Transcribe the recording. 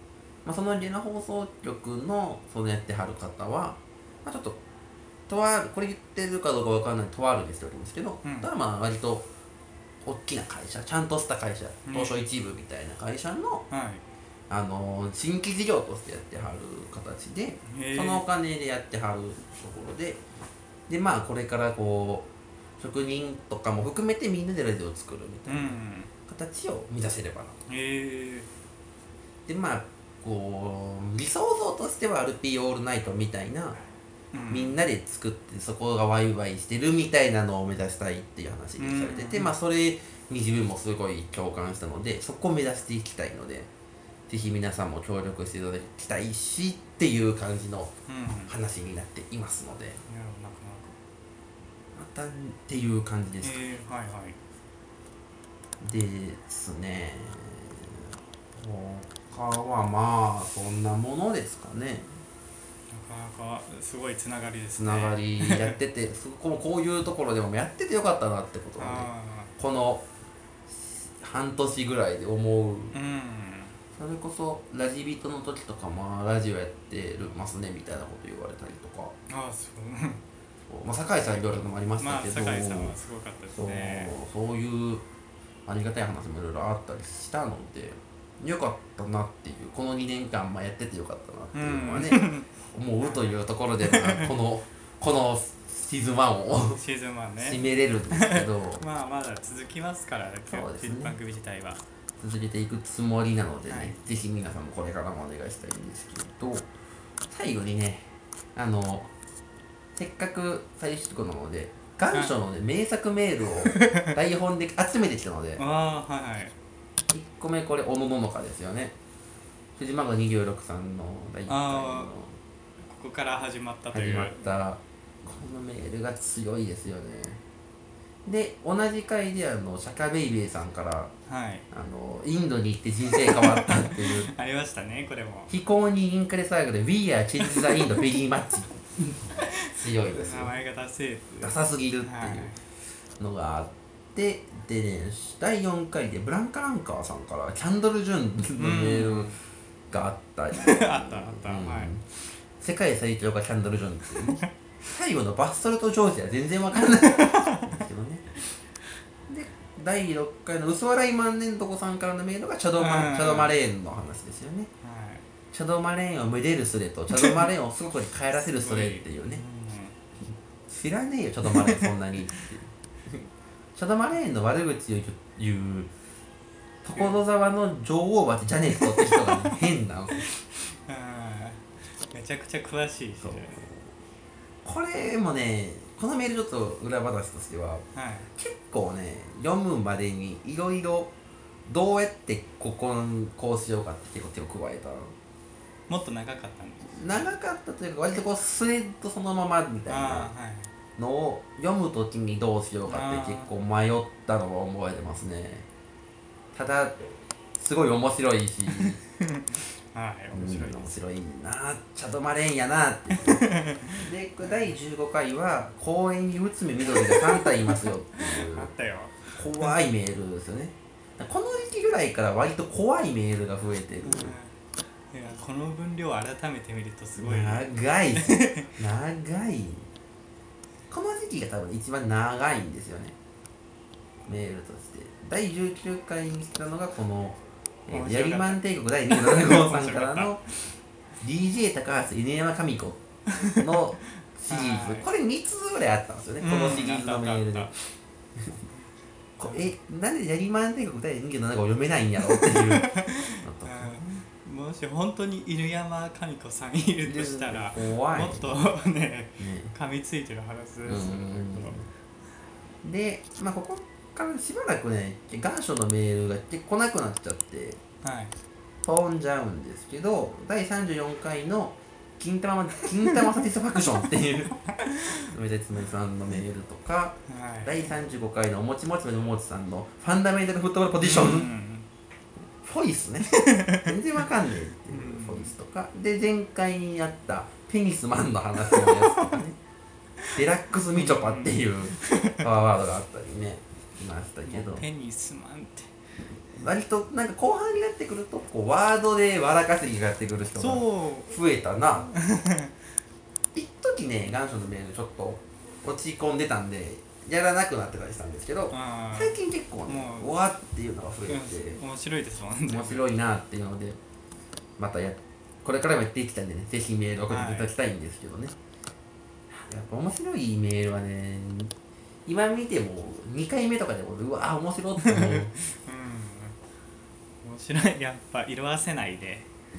まあ、そのゲナ放送局のそのやってはる方は、まあ、ちょっととあるこれ言ってるかどうかわかんないとあるんですけど、うんただまあ割と大きな会社ちゃんとした会社うん東証一部みたいな会社の、はいあの新規事業としてやってはる形でへーそのお金でやってはるところででまあこれからこう職人とかも含めてみんなでラジオを作るみたういな。ん形を目指せればなとへえでまあこう理想像としては RP オールナイトみたいな、みんなで作ってそこがワイワイしてるみたいなのを目指したいっていう話がされてて、うんまあそれに自分もすごい共感したのでそこを目指していきたいのでぜひ皆さんも協力していただきたいしっていう感じのうんうん話になっていますのでいやなかまたっていう感じなでかすか、えー、はいはいですね他はまあそんなものですかねなかなかすごいつながりですつねながりやってて、 すごこうこういうところでもやっててよかったなってことはねあこの半年ぐらいで思うあうんそれこそラジビトの時とかまあラジオやってるますねみたいなこと言われたりとか、ああそうまあ、酒井さんいろいろのもありましまたあけど、酒井さんはすごかったですそうねそういうありがたい話もいろいろあったりしたのでよかったなっていうこの2年間まあやっててよかったなっていうのはね、思うというところで、まあこのこのシーズン1を。シーズン1締ねめれるんですけ どまあまだ続きますからそうですね番組自体は続けていくつもりなのでね、はいぜひ皆さんもこれからもお願いしたいんですけど最後にねあのせっかく最終なので願書のね名作メール を台本で集めてきたのでああはいはい1個目これおのののかですよね藤間が26さんの第1回あのここから始まったとい始うまったこのメールが強いですよねで同じ回であのシャカベイベーさんからはいあのインドに行って人生変わったっていう ありましたねこれも非公認インカレサークルで We are Change the Indo フェリーマッチ強いですよ名前が出せダサすぎるっていはうのがあってでね第4回でブランカ・ランカーさんからキャンドル・ジュンのメールがあったり、い あったあったうんはい世界最長がキャンドル・ジョンって いうね最後のバストルとジョージは全然わからないですけどねで第6回の「嘘笑い万年とこさんからのメールがチャドマうんチャドマレーンの話ですよねはシャドーマレーンをめでるスレとシャドーマレーンをすごくに帰らせるスレっていうね知らねえよシャドーマレーンそんなにシャドーマレーンの悪口を言う所沢の女王はジャネットって人がね、変なのうんあーめちゃくちゃ詳しい人そうじこれもねこのメールちょっと裏話としてはゃないはい結構ね読むまでにいろいろどうやってこここうしようかって結構手を加えたもっと長かったんです長かったというか割とこうスレッドそのままみたいあなあはいのを読む時にどうしようかって結構迷ったのは覚えてますねただすごい面白いしはい、うん面白いで面す。白いなチャドマレンやなってで第15回は「公園につ目みどりが3体いますよ」っていうあったよ。怖いメールですよねこの時期ぐらいから割と怖いメールが増えてる、いや、この分量改めて見るとすごい。長 い長いこの時期が多分一番長いんですよねメールとして第19回にしたのがこの「え面白かっーたヤリマン帝国第27号さんからの DJ 高橋犬山神子のシリーズはいこれ3つぐらいあったんですよねこのシリーズのメールうんであっ。こえなんでヤリマン帝国第27号読めないんやろっていうのと たかあったうんもし本当に犬山神子さんいるとしたら、怖いもっとね、ね噛みついてる話ですよね。で、まあ、ここからしばらくね願書のメールが来なくなっちゃってはい。飛んじゃうんですけど第34回の金玉「金玉サティスファクション」っていう梅田つめさんのメールとかはい。第35回のおもちもちのももちさんの「ファンダメンタルフットボールポジション」ン。フォイスね全然わかんねえっていうフォイスとかで前回にあったペニスマンの話のやつとかねデラックスみちょぱっていうパワーワードがあったりねいましたけもどうペニスマンって。割となんか後半になってくるとこうワードで笑かせにがやってくる人がそ増えたな一時ね願書のメールちょっと落ち込んでたんでやらなくなってたりしたんですけどう。あ最近結構ね「もわ」っていうのが増えて。あ。面白いですもんね面。白いなっていうのでまたやこれからもやっていきたいんでねぜひメール送っていただきたいんですけどね、やっぱ面白いメールはね今見ても2回目とかでもうわー面白いって 思ううん。面白い。やっぱ色あせないで。